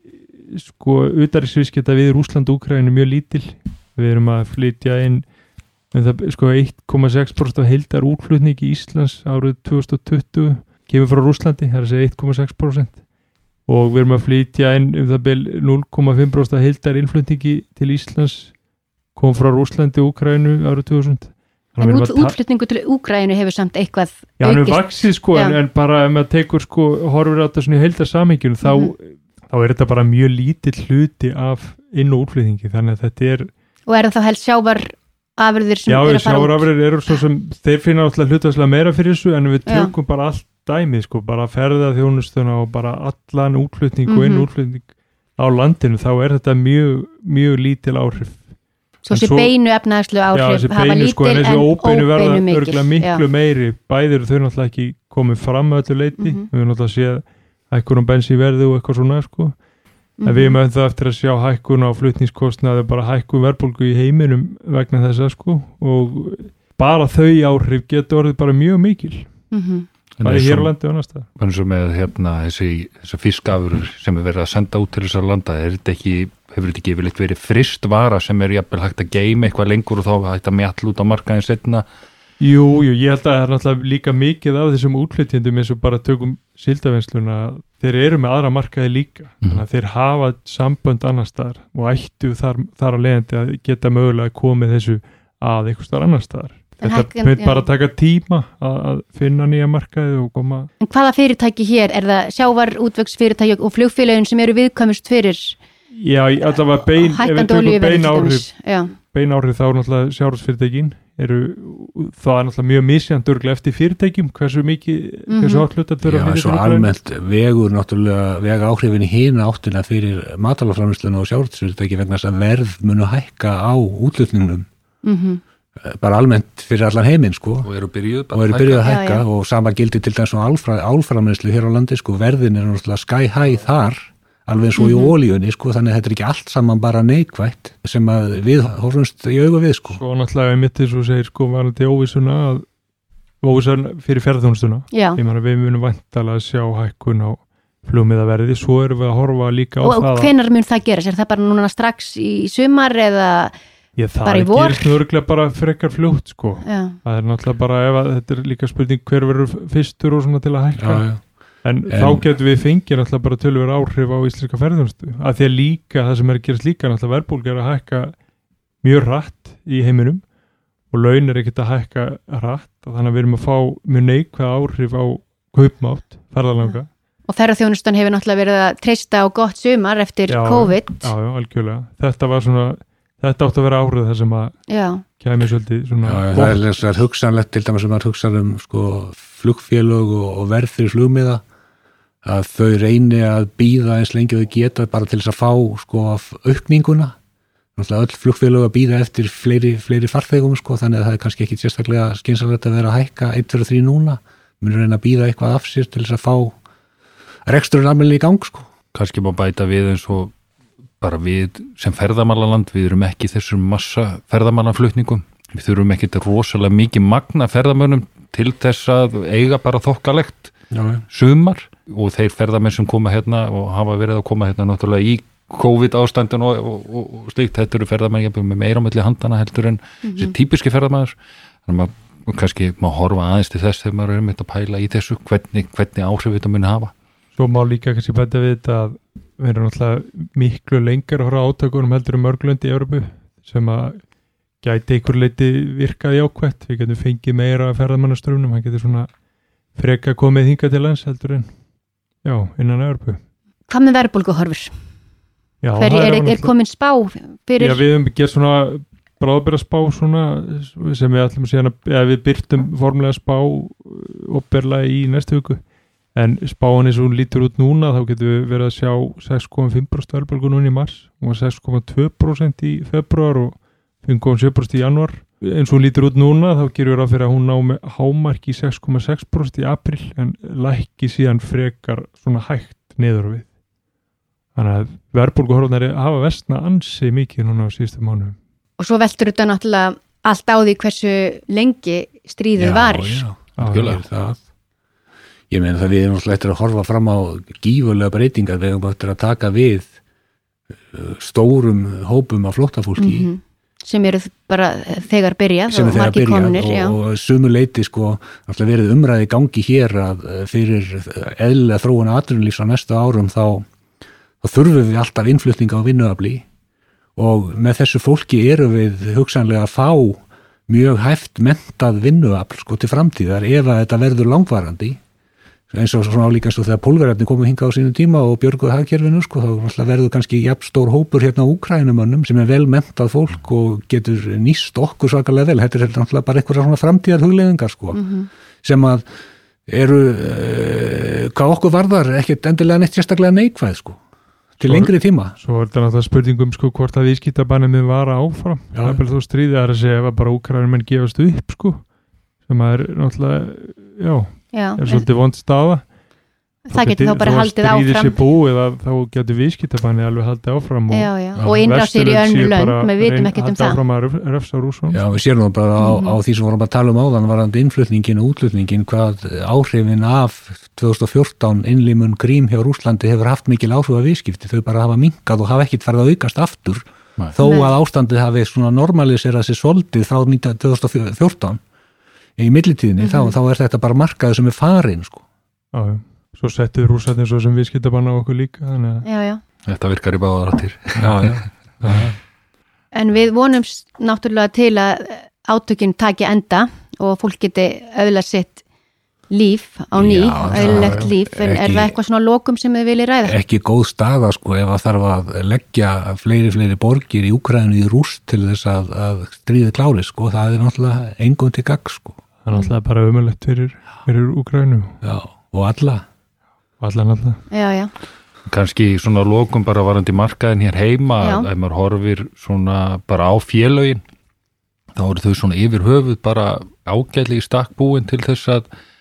sko, utarísvisketa við Rúsland og Úkræðinu mjög lítil. Við erum að flytja inn það, sko 1,6% af heildar útflutning í Íslands árið 2020 kemur frá Rúslandi, það er að segja 1,6% og við erum að flytja inn um það bil 0,5% af heildar innflutningi til Íslands kom frá Rúslandi og Úkrænu árið 2000 Þannig En út, útflutningu til Úgrænu hefur samt eitthvað Já, hann er aukist. vaksið sko en, Já. en bara ef maður tekur sko horfir á þetta svona í heildar samhengjum þá, Mhm. þá er þetta bara mjög lítill hluti af inn- og útflutningi þannig að þetta er, Og er það þá helst sjávar afurðir sem já, eru að fara út? sjávarafrir eru svo sem þeir finna alltaf hlutastlega meira fyrir þessu en við Já. tökum bara allt dæmið sko, bara ferða þjónustuna og bara allan útflutning og inn Mhm. útflutning á landinu þá er þetta mjög, mjög lítil áhrif Svo þessi beinu efnahagslu Já, áhrif þessi hafa lítil sko, en óbeinu verða örgulega miklu meiri bæðir þau náttúrulega ekki komið fram að öllu leiti, Mhm. við erum náttúrulega að sé hækkun á bensínverði og eitthvað svona sko. Mhm. en við erum auðvitað eftir að sjá hækkun á flutningskostnaði bara hækkun verðbólgu í heiminum vegna þessa sko og bara þau áhrif getur orðið bara mjög mikil Mhm. Bæði hér á landi og annars það eins og með hérna þessi, þessi fiskafurur sem er verið að senda út til þessar landa. Er þetta ekki, hefur þetta ekki yfirleitt verið frist vara sem er jafnvel hægt að geima eitthvað lengur og þá hægt að mjall út á markaðin setna Jú, jú, ég held að það er náttúrulega líka mikið af þessum útflytjendum eins og bara tökum sildavinnsluna, þeir eru með aðra markaði líka, Mhm. þannig að þeir hafa sambönd annars staðar og ættu þar, þar að leiðandi að geta mögulega komið þessu að eitthvað staðar annars staðar. Þetta mun já. bara taka tíma að, að finna nýja markaði og koma En hvaða fyrirtæki hér? Er það sjávar útvegsfyrirtæki og flugfélagin sem eru viðkvæmust fyrir Já, í- allavega bein, ef við tökum bein áhrif? Já. bein áhrif þá er náttúrulega sjárhúsfyrirtækin eru, það er náttúrulega mjög misjant örglega eftir fyrirtækjum, hversu mikið Mhm. hversu átlutat þurfa Já, fyrir svo almennt vegur náttúrulega vega áhrifin í hina áttina fyrir matalaframlýsluna og sjálfsfyrirtæki vegna þess að verð munu á Mm bara almennt fyrir allan heiminn sko og eru byrjuð og eru byrjuð að Já, hækka já. og sama gildi til þess að álfra, álframleyslu hér á landi sko, verðin er náttúrulega sky high þar alveg eins og í Mhm. ólíunni sko, þannig að þetta er ekki allt saman bara neikvætt sem að við horfumst í auga við sko. Svo náttúrulega einmitt eins og segir sko varandi óvissuna að óvissan fyrir ferðarþjónustuna Já. ég meina við munum vantalega sjá hækkun á flugmiðaverði, svo erum við að horfa líka á Og, og það að hvenar mun það gerast? Er það bara núna strax í sumar eða ég, það gerist nú örglega bara frekar fljótt sko. Já, það er náttúrulega bara ef að þetta er líka spurning hver verður fyrstur og svona til að hækka. Já, já. en, En- þá getum við fengið náttúrulega bara tölver áhrif á íslenska ferðarþjónustu að því að líka, það sem er að gerast líka náttúrulega verðbólg er að hækka mjög rætt í heiminum og laun er ekkert að hækka rætt og þannig að við erum að fá mjög neikvæð áhrif á kaupmátt, ferðarlanga og ferðarþjónustan hefur náttúrulega verið að treysta á gott sumar eftir Já, COVID. Já, já, algjörlega. Þetta var svona þetta átt að vera árið þar sem að Já, kæmi svolítið svona Já, það er þess að hugsanlegt til dæmis sem maður hugsa um sko, flugfélög og, og verð fyrir flugmiða að þau reyni að býða eins lengi og þau geta bara til þess að fá sko, aukninguna. Öll flugfélög að býða eftir fleiri, fleiri farþegum sko, þannig að það er kannski ekki sérstaklega skynsalegt að vera að hækka 1, 2, 3 núna. Munur reyna að býða eitthvað af sér til þess að fá reksturinn almennilega í gang sko. kannski má bæta við eins og bara við sem ferðamálaland við erum ekki þessum massa ferðamálaflutningum við þurfum ekki þetta rosalega mikið magna ferðamönnum til þess að eiga bara þokkalegt sumar. Og þeir ferðamenn sem koma hérna og hafa verið að koma hérna náttúrulega í COVID ástandin og, og, og, og slíkt, þetta eru ferðamenn jafnvel með meira á milli handana heldur en þessi típiski ferðamæður þannig að maður kannski má horfa aðeins til þess þegar maður er með að pæla í þessu hvernig, hvernig áhrif þetta muni hafa. Svo má líka kannski bæta við þetta að við erum náttúrulega miklu lengur að horfa átökunum heldur um mörglönd í Európu sem að gæti einhver leiti virkað jákvætt, við getum fengið meira af ferðamannaströfnum, hann getur svona freka komið hinga til lands heldur en já, innan Európu hvað með verðbólguhorfur? Já, Hver það er, er, alveg- komin spá fyrir Já, við hefum gert svona bráðbæra spá svona sem við ætlum að síðan að, eða við byrtum formulega spá opberlega í næstu viku en spáin eins og hún lítur út núna þá getum við verið að sjá 6,5% verðbólgu núna í mars. Og 6,2% í februar og 5,7% í januar eins og hún lítur út núna þá gerum við ráð fyrir að hún ná með hámark í 6,6% í april en lækki síðan frekar svona hægt niður við. Þannig að verðbólguhorfnari hafa vestna ansi mikið núna á síðustu mánu og svo veltur þetta náttúrulega allt á því hversu lengi stríðið varir. já, Algjörlega. já, það. Ég meina það við erum alltaf eftir að horfa fram á gífurlega breytingar, við erum eftir að taka við uh, stórum hópum af flóttafólki Mhm. sem eru bara þegar byrjað sem og þegar komnir byrjað já. og, og sumu leiti sko alltaf verið umræði gangi hér að uh, fyrir eðlilega þróun aðrunlýs á næstu árum þá, þá þurfum við alltaf innflutninga á vinnuafli og með þessu fólki eru við hugsanlega að fá mjög hæft mentað vinnuafl sko til framtíðar ef að þetta verður langvarandi eins og svona álíka og þegar pólverjarnir komu hinga á sínum tíma og björguð hagkerfinu sko, þá verður kannski jafn stór hópur hérna á Úkrænumönnum sem er vel mentað fólk og getur nýst okkur svakalega vel, þetta er náttúrulega bara eitthvað svona framtíðar hugleðingar sko, sem að eru uh, hvað okkur varðar ekkert endilega neitt sérstaklega neikvæð sko, til Svo- lengri tíma. Svo er þetta náttúrulega spurningum sko hvort að viðskiptabannið með vara áfram. Það er bara þú stríðið að segja ef að bara úkræðin já, er svolítið vond staða það getur þá bara haldið áfram. sér búið að þá getur viðskiptabannið alveg haldið áfram og já, já. og innrásir í önnu lönd, bara við vitum ekkert um það. áfram að ref- refsa rússum. Já, við séum nú bara á, á því sem vorum að tala um áðan varandi innflutningin og útflutningin hvað áhrifin af 2014 innlimun grím hjá Rúslandi hefur haft mikil áhrif að viðskipti, þau bara hafa minkað og hafa ekkit farið að aukast aftur Nei. þó Nei. að ástandið hafi svona normaliserað sér soldið frá 19 2014 í millitíðinni, þá, þá er þetta bara markaði sem er farin sko. já, já. svo settuð rússarnir svo sem viðskiptabann á okkur líka þannig að já, já. Þetta virkar í báðar áttir Já, já. en við vonum náttúrulega til að átökinn taki enda og fólk geti öðla sitt líf á ný, Já, það er líf en er ekki- það eitthvað svona lokum sem þið viljið ræða? ekki góð staða sko ef að þarf að leggja fleiri fleiri borgir í Úkræðinu í rúst til þess að, að stríði klári sko, það er náttúrulega engum til gagg sko, það er náttúrulega bara umöðlegt fyrir, fyrir Úkrænu já, og alla. Og allan alltaf Já, já, kannski svona lokum bara varandi markaðin hér heima Já. ef maður horfir svona bara á félögin þá eru þau svona yfir höfuð bara ágætlega í stakkbúin til þess að